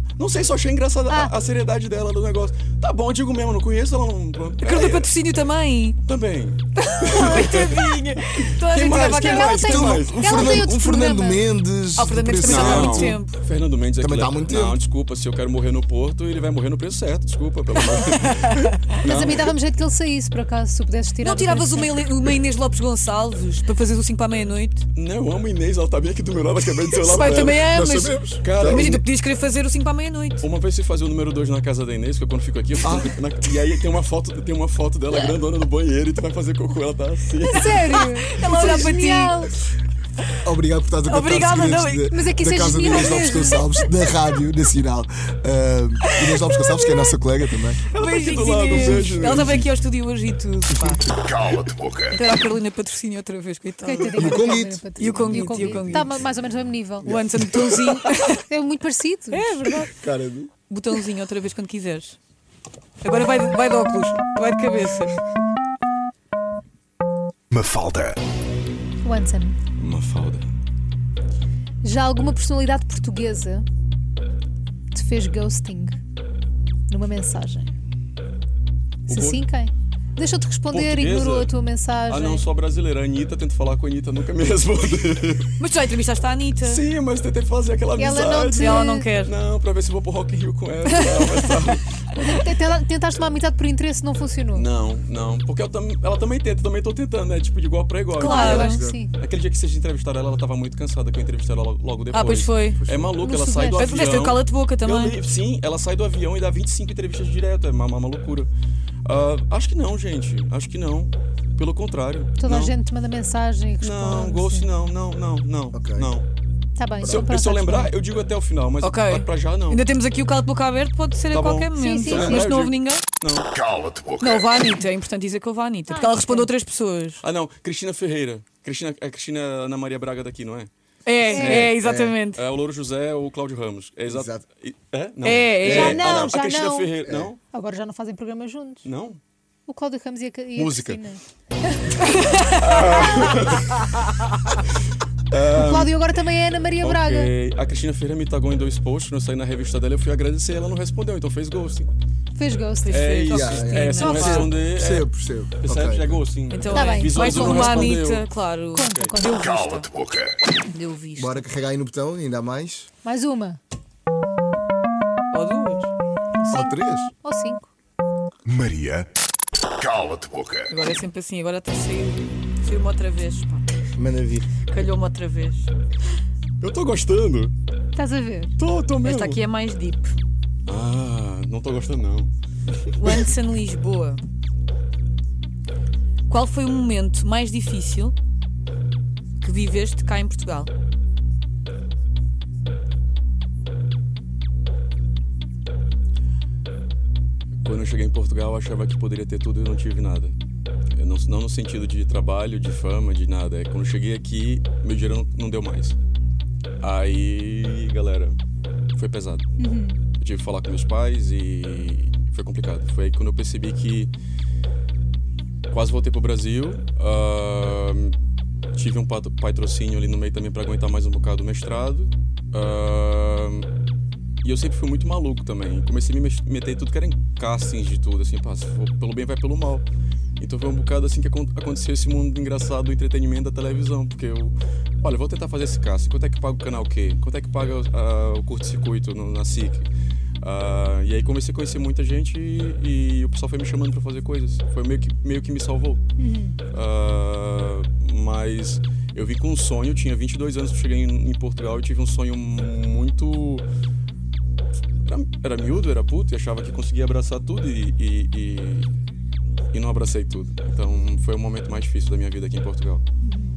Não sei, só achei engraçada a- Ah. a, seriedade dela do negócio. Tá bom, eu digo mesmo, não conheço ela não. pronto. A Carolina É, patrocínio também. Também. Coitadinha. Toda a Quem gente mais? tirava Quem aquela. mais? tem- Quem mais? Um, Ela tem Fernando, outro Oh, um Fernando programa. Mendes. Ah, o Fernando Mendes também do Preço tá há Alto. muito tempo. Fernando Mendes é Também aquilo- dá há muito Não, tempo. desculpa, se eu quero morrer no Porto, ele vai morrer no preço certo. Desculpa, pelo amor de Mas a mim dava-me jeito que ele saísse, por acaso, se tu pudesses tirar. Não tiravas uma, Ele- uma Inês Lopes Gonçalves para fazer o 5 para a meia-noite? Não, eu amo Inês, ela tá bem aqui do meu lado, acabei de dizer Pai, lá pra ela. também é, Nós mas- sabemos. Cara, um- Imagina, tu podias querer fazer o 5 para a meia-noite. uma vez se fazia o número 2 na casa da Inês, que eu quando fico aqui, eu fico Ah. na- e aí tem uma foto, tem uma foto dela grandona no banheiro e tu vai fazer cocô, ela tá assim. Sério? Ela Isso olha é para ti. genial. Obrigado por estás a contar Obrigada, segredos não, da- mas é que isso da é Casa de genial Inês Lopes mesmo. Gonçalves, da Rádio Nacional. Ah, Inês Lopes Gonçalves, que é a nossa colega também. tá aqui Beijinhos, do lado, um Inês. beijo. Ela estava aqui ao estúdio hoje e tudo. pá. Cala-te, boca. Então era a Carolina patrocínio outra vez, coitada. Coitadinha, E o da Conguito. Carolina E o Conguito, e o Patrocínio. Conguito. Tá ma- mais ou menos no mesmo nível. O Anderson Botãozinho. É muito parecido. É verdade. Cara, não- Botãozinho outra vez quando quiseres. Agora vai, vai de óculos, vai de cabeça. Mafalda. O Anson, Uma falda. já alguma personalidade portuguesa te fez ghosting numa mensagem? Se O go- sim, quem? Deixou-te responder, Portuguesa? ignorou a tua mensagem. Ah, não, sou a brasileira. A Anitta, tento falar com a Anitta, nunca me respondeu. Mas tu já entrevistaste a Anitta. Sim, mas tentei fazer aquela Ela amizade. não te- Se ela não quer. Não, pra ver se eu vou pro Rock in Rio com ela. Não, mas tá. Tenta- Tentaste uma amizade por interesse, não funcionou. não, não. Porque eu tam- ela também tenta, eu também tô tentando, né? Tipo, de igual pra igual. Claro. Eu entendeu? acho que sim. Aquele dia que vocês entrevistaram ela, ela tava muito cansada que eu entrevistei ela lo- logo depois. Ah, pois foi. É maluco, No ela sai Sudeste. do Mas avião. pudeste ter o cala-te-boca Eu também. li- sim, ela sai do avião e dá 25 entrevistas direto. É uma, uma loucura. Ah, acho que não, gente. Acho que não. Pelo contrário. Toda não. a gente te manda mensagem e responde. Não, ghost não, não, não, não. Ok. Não. Tá bem, Se eu, então se eu pronto, lembrar, acho eu digo até o final, mas Ok. pra- pra já não. Ainda temos aqui o calo de boca aberto, pode ser Tá a bom. qualquer momento. sim, sim. Mas se não houve É, ninguém. Não. Cala-te, boca. Não, vá a Anitta, é importante dizer que houve a Anitta, porque Ah, ela responde a outras pessoas. Ah, não. Cristina Ferreira. Cristina, é Cristina Ana Maria Braga daqui, não é? É, é, exatamente. É o Louro José ou o Cláudio Ramos. É exato. Exato. É? Não. É, é. Já não, Ah, já a Cristina não. Ferreira. Não? bem. Agora já não fazem programa juntos. Não? O Cláudio Ramos e a, e a Música. Cristina. o Cláudio agora também é Ana Maria Braga. Ok. A Cristina Ferreira me tagou em dois posts, não saí na revista dela, eu fui agradecer, ela não respondeu, então fez ghosting. Fez ghost. É Perfeito, isso. ó, Cristina. É, se não Não faz. responder. Percebo, É, percebo. percebe? Ok. É ghosting. Então Tá é, bem. vai Visualizou, com não a respondeu. Anitta, claro. Conta, conta. Deu vista. Cala-te, boca. Deu vista. Bora carregar aí no botão, ainda há mais. Mais uma. Ou duas. Ou três. Ou cinco. Maria. Cala-te, boca. Agora é sempre assim, agora até saiu. Saiu-me outra vez, pá. Manda vir. Calhou-me outra vez. Eu tô gostando. Estás a ver? Tô, tô mesmo. Esta aqui é mais deep. Ah, não tô gostando, não. O Anderson Lisboa. Qual foi o momento mais difícil que viveste cá em Portugal? Quando eu cheguei em Portugal, eu achava que poderia ter tudo e eu não tive nada. Eu não, não no sentido de trabalho, de fama, de nada. É quando eu cheguei aqui, meu dinheiro não, não deu mais. Aí, galera, foi pesado. Eu tive que falar com meus pais e foi complicado. Foi aí quando eu percebi que quase voltei pro Brasil. Ahn, tive um pat- patrocínio ali no meio também para aguentar mais um bocado o mestrado. ah, Ahn, e eu sempre fui muito maluco também. Comecei a me mex- meter em tudo que era em castings de tudo, assim, pá, se for pelo bem vai pelo mal. Então foi um bocado assim que acon- aconteceu esse mundo engraçado do entretenimento da televisão, porque eu, olha, eu assim, vou tentar fazer esse casting, quanto é que paga o canal Q? Quanto é que paga ah, o curto-circuito no- na SIC? Ah, e aí comecei a conhecer muita gente e, e o pessoal foi me chamando pra fazer coisas. Foi meio que, meio que me salvou. Ah, mas eu vim com um sonho, eu tinha 22 anos que eu cheguei em, em Portugal e tive um sonho muito. Era, era miúdo, era puto e achava que conseguia abraçar tudo e, e, e, e não abracei tudo. Então foi o momento mais difícil da minha vida aqui em Portugal.